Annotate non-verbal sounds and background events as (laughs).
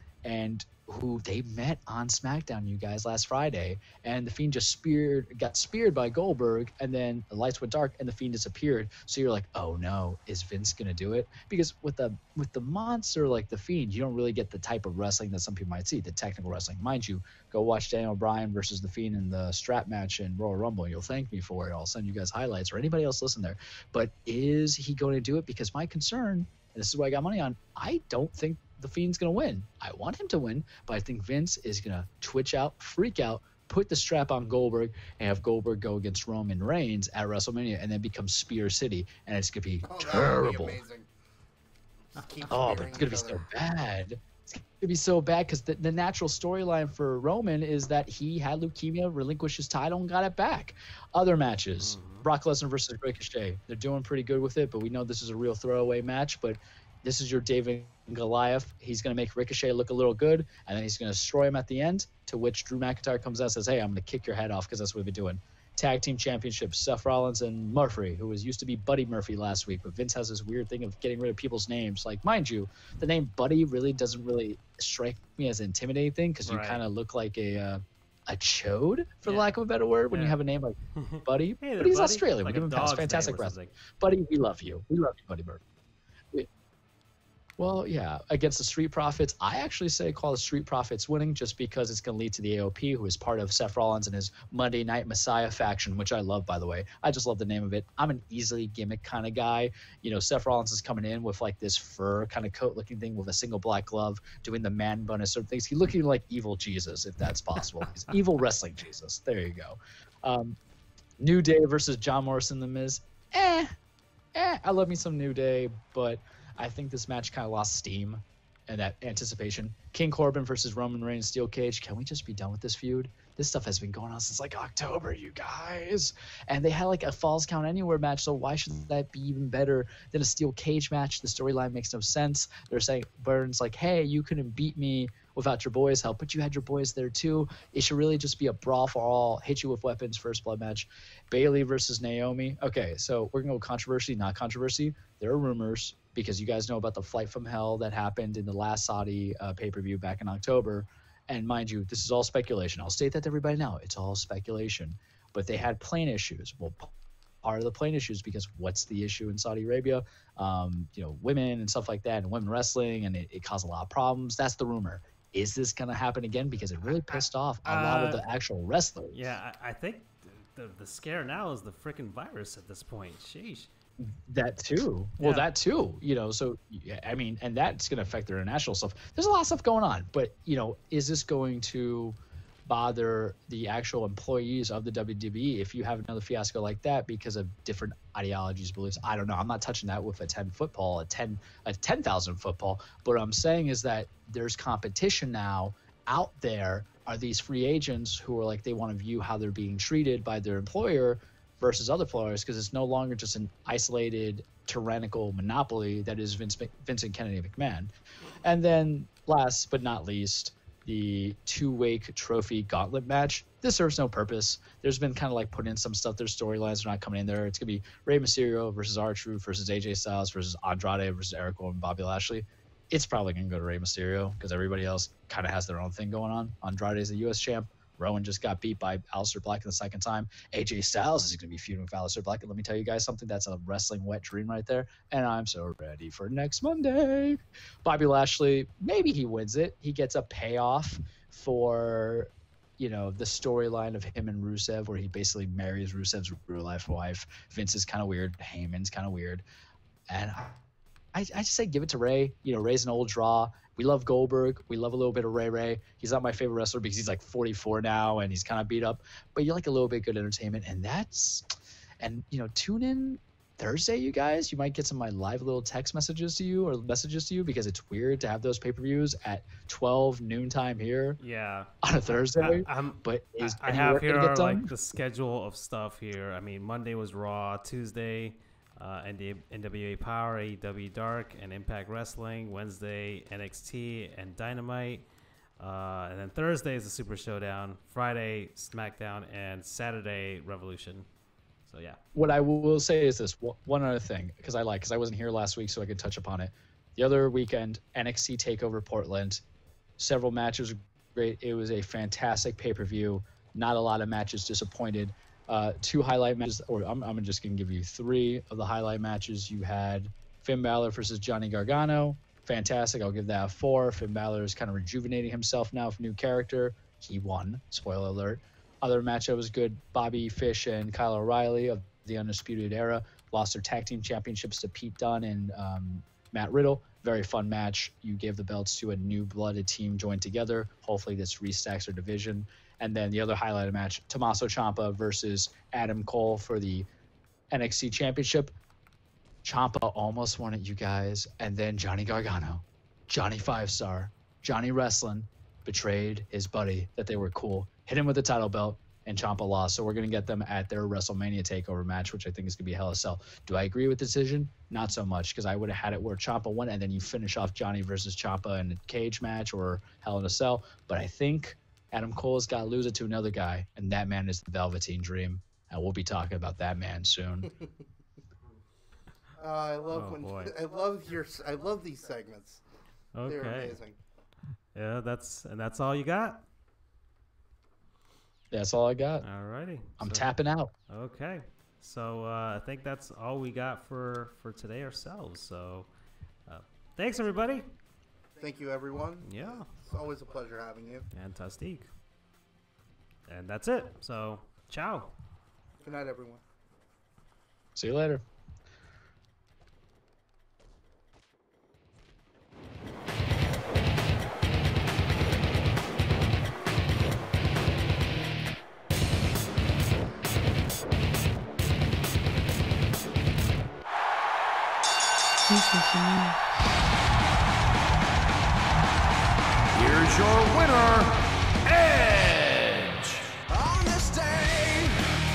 and who they met on SmackDown, you guys, last Friday, and the Fiend just speared, got speared by Goldberg, and then the lights went dark, and the Fiend disappeared. So you're like, oh no, is Vince gonna do it? Because with the with the monster like the Fiend, you don't really get the type of wrestling that some people might see, the technical wrestling. Mind you, go watch Daniel Bryan versus the Fiend in the strap match in Royal Rumble. You'll thank me for it. I'll send you guys highlights or anybody else listen there. But is he going to do it? Because my concern, this is what I got money on, I don't think the Fiend's going to win. I want him to win, but I think Vince is going to twitch out, freak out, put the strap on Goldberg, and have Goldberg go against Roman Reigns at WrestleMania, and then become Spear City, and it's going to be Oh, be terrible. amazing. Oh, but it's gonna be so bad. It's gonna be so bad because the, the natural storyline for Roman is that he had leukemia, relinquished his title, and got it back. Other matches, Brock Lesnar versus Ricochet, they're doing pretty good with it, but we know this is a real throwaway match. But this is your David Goliath. He's gonna make Ricochet look a little good, and then he's gonna destroy him at the end. To which Drew McIntyre comes out and says, "Hey, I'm gonna kick your head off because that's what we've been doing." Tag team championship, Seth Rollins and Murphy, who was used to be Buddy Murphy last week, but Vince has this weird thing of getting rid of people's names. Like, mind you, the name Buddy really doesn't really strike me as intimidating thing because you Right. kind of look like a uh, a chode, for Yeah. lack of a better word, when you have a name like (laughs) Buddy. Hey there, but he's buddy. Australian. Like we give a him pass. Fantastic name or wrestler. something. Buddy, we love you. We love you, Buddy Bird. We- Well, yeah, against the Street Profits, I actually say call the Street Profits winning just because it's going to lead to the AOP, who is part of Seth Rollins and his Monday Night Messiah faction, which I love, by the way. I just love the name of it. I'm an easily gimmick kind of guy. You know, Seth Rollins is coming in with like this fur kind of coat looking thing with a single black glove, doing the man bun and sort of things. He's looking like evil Jesus, if that's possible. He's (laughs) evil wrestling Jesus. There you go. Um, New Day versus John Morrison, The Miz. Eh, eh. I love me some New Day, but I think this match kind of lost steam and that anticipation. King Corbin versus Roman Reigns, Steel Cage. Can we just be done with this feud? This stuff has been going on since like October, you guys. And they had like a Falls Count Anywhere match, so why should that be even better than a Steel Cage match? The storyline makes no sense. They're saying Burns like, hey, you couldn't beat me without your boys' help, but you had your boys there too. It should really just be a brawl for all, hit you with weapons, first blood match. Bayley versus Naomi. Okay, so we're gonna go controversy, not controversy. There are rumors because you guys know about the flight from hell that happened in the last Saudi uh, pay per view back in October. And mind you, this is all speculation. I'll state that to everybody now. It's all speculation. But they had plane issues. Well, part of the plane issues because what's the issue in Saudi Arabia? Um, you know, women and stuff like that, and women wrestling, and it, it caused a lot of problems. That's the rumor. Is this going to happen again? Because it really pissed off a lot of Uh, the actual wrestlers. Yeah, I, I think the, the the scare now is the freaking virus at this point. Sheesh. That too. Well, Yeah. that too. You know, so yeah, I mean, and that's going to affect their international stuff. There's a lot of stuff going on, but you know, is this going to bother the actual employees of the WWE if you have another fiasco like that because of different ideologies, beliefs? I don't know. I'm not touching that with a 10 foot pole, a 10 a 10,000 foot pole. But what I'm saying is that there's competition now out there. Are these free agents who are like they want to view how they're being treated by their employer versus other players because it's no longer just an isolated tyrannical monopoly that is Vince, Vincent Kennedy McMahon. And then last but not least, the Tuwaiq trophy gauntlet match. This serves no purpose. There's been kind of like put in some stuff. Their storylines are not coming in there. It's gonna be Rey Mysterio versus R-Truth versus AJ Styles versus Andrade versus Eric and Bobby Lashley. It's probably gonna go to Rey Mysterio because everybody else kind of has their own thing going on. Andrade is the U.S. champ. Rowan just got beat by Aleister Black in the second time. AJ Styles is going to be feuding with Aleister Black. And let me tell you guys something that's a wrestling wet dream right there. And I'm so ready for next Monday. Bobby Lashley, maybe he wins it. He gets a payoff for, you know, the storyline of him and Rusev, where he basically marries Rusev's real life wife. Vince is kind of weird. Heyman's kind of weird. And I, I, I just say give it to Rey. You know, Rey's an old draw. We love Goldberg. We love a little bit of Rey Rey. He's not my favorite wrestler because he's like 44 now and he's kind of beat up. But you like a little bit good entertainment, and that's and you know tune in Thursday, you guys. You might get some of my live little text messages to you or messages to you because it's weird to have those pay per views at 12 noontime here. Yeah. On a Thursday. I, am but is I have here are, like the schedule of stuff here. I mean, Monday was Raw. Tuesday uh, NWA Power, AEW Dark, and Impact Wrestling. Wednesday, NXT and Dynamite. Uh, and then Thursday is the Super Showdown. Friday, SmackDown, and Saturday, Revolution. So yeah. What I will say is this: one other thing, because I like, because I wasn't here last week, so I could touch upon it. The other weekend, NXT Takeover Portland, several matches great. It was a fantastic pay per view. Not a lot of matches disappointed. Uh, two highlight matches, or I'm, I'm just going to give you three of the highlight matches. You had Finn Balor versus Johnny Gargano. Fantastic. I'll give that a four. Finn Balor is kind of rejuvenating himself now with new character. He won. Spoiler alert. Other matchup was good. Bobby Fish and Kyle O'Reilly of the Undisputed Era lost their tag team championships to Pete Dunne and um, Matt Riddle. Very fun match. You gave the belts to a new blooded team joined together. Hopefully, this restacks their division. And then the other highlighted match, Tommaso Ciampa versus Adam Cole for the NXT Championship. Ciampa almost won it, you guys. And then Johnny Gargano, Johnny Five Star, Johnny Wrestling betrayed his buddy that they were cool, hit him with the title belt, and Ciampa lost. So we're going to get them at their WrestleMania takeover match, which I think is going to be hell of a sell. Do I agree with the decision? Not so much, because I would have had it where Ciampa won, and then you finish off Johnny versus Ciampa in a cage match or Hell in a Cell. But I think Adam Cole's got to lose it to another guy, and that man is the Velveteen Dream. And we'll be talking about that man soon. (laughs) uh, I love oh, when boy. (laughs) I love your I love these segments. Okay. They're amazing. Yeah, that's and that's all you got. That's all I got. Alrighty. I'm so, tapping out. Okay. So uh, I think that's all we got for for today ourselves. So uh, thanks everybody. Thank you everyone. Yeah. It's always a pleasure having you. Fantastic. And that's it. So, ciao. Good night, everyone. See you later. Here's your winner, Edge.